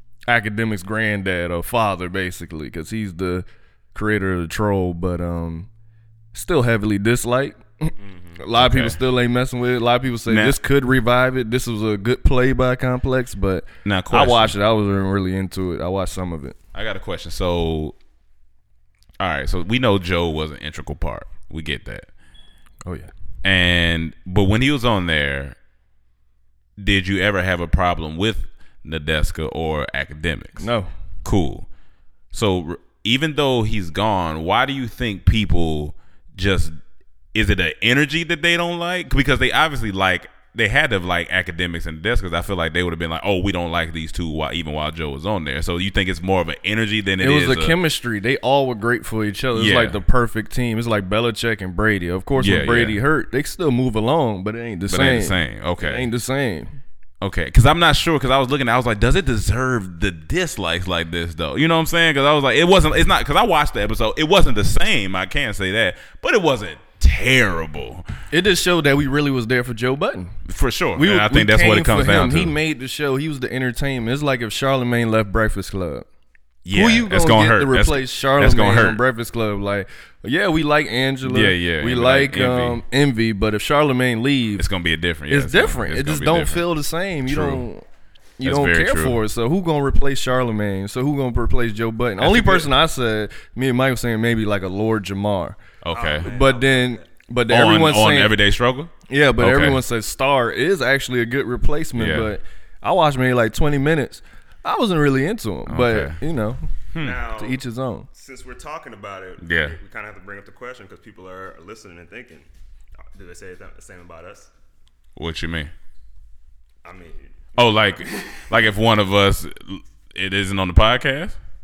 academics' granddad or father, basically, because he's the creator of the troll. But um, still heavily disliked. A lot of people Mm-hmm. Okay. still ain't messing with it. A lot of people say Now- this could revive it. This was a good play by Complex, but Now, I question. watched it. I wasn't really into it. I watched some of it. I got a question. So, all right. So we know Joe was an integral part. We get that. Oh yeah. And but when he was on there, did you ever have a problem with Nadeska or academics? No. Cool. So r- even though he's gone, why do you think people just is it an energy that they don't like? Because they obviously like they had to like academics and desk because I feel like they would have been like, oh, we don't like these two, while, even while Joe was on there. So you think it's more of an energy than It, it was is the chemistry. They all were great for each other. It's Yeah. like the perfect team. It's like Belichick and Brady. Of course, Yeah, when Brady yeah. hurt, they still move along, but it ain't the but same. ain't the same. It Okay, ain't the same. okay. Because I'm not sure. Because I was looking, I was like, does it deserve the dislikes like this though? You know what I'm saying? Because I was like, it wasn't. It's not. Because I watched the episode, it wasn't the same. I can't say that, but it wasn't terrible It just showed that we really was there for Joe Button. for sure. We, and I think that's what came it comes for down him. to. He made the show. He was the entertainment. It's like if Charlemagne left Breakfast Club. yeah, Who you that's gonna gonna, get hurt. to That's- replace That's Charlemagne gonna from hurt. Breakfast Club? Like, yeah, we like Angela. Yeah, yeah, We and like, like Envy. Um, Envy, but if Charlemagne leaves, it's gonna be a different. yeah, it's gonna- different. it's it gonna just be don't different. feel the same. You True. don't. You That's don't very care true. for it. So who gonna replace Charlemagne? So who gonna replace Joe Button? Only a good- person I said, me and Mike was saying maybe like a Lord Jamar, Okay. but then. But then on, everyone's on saying everyday struggle. yeah, but Okay. everyone says Star is actually a good replacement. Yeah. But I watched maybe like twenty minutes. I wasn't really into him, Okay. but you know, Now, to each his own. since we're talking about it, Yeah. we kind of have to bring up the question because people are listening and thinking, Uh, do they say the same about us? What you mean? I mean, Oh, like, like if one of us it isn't on the podcast,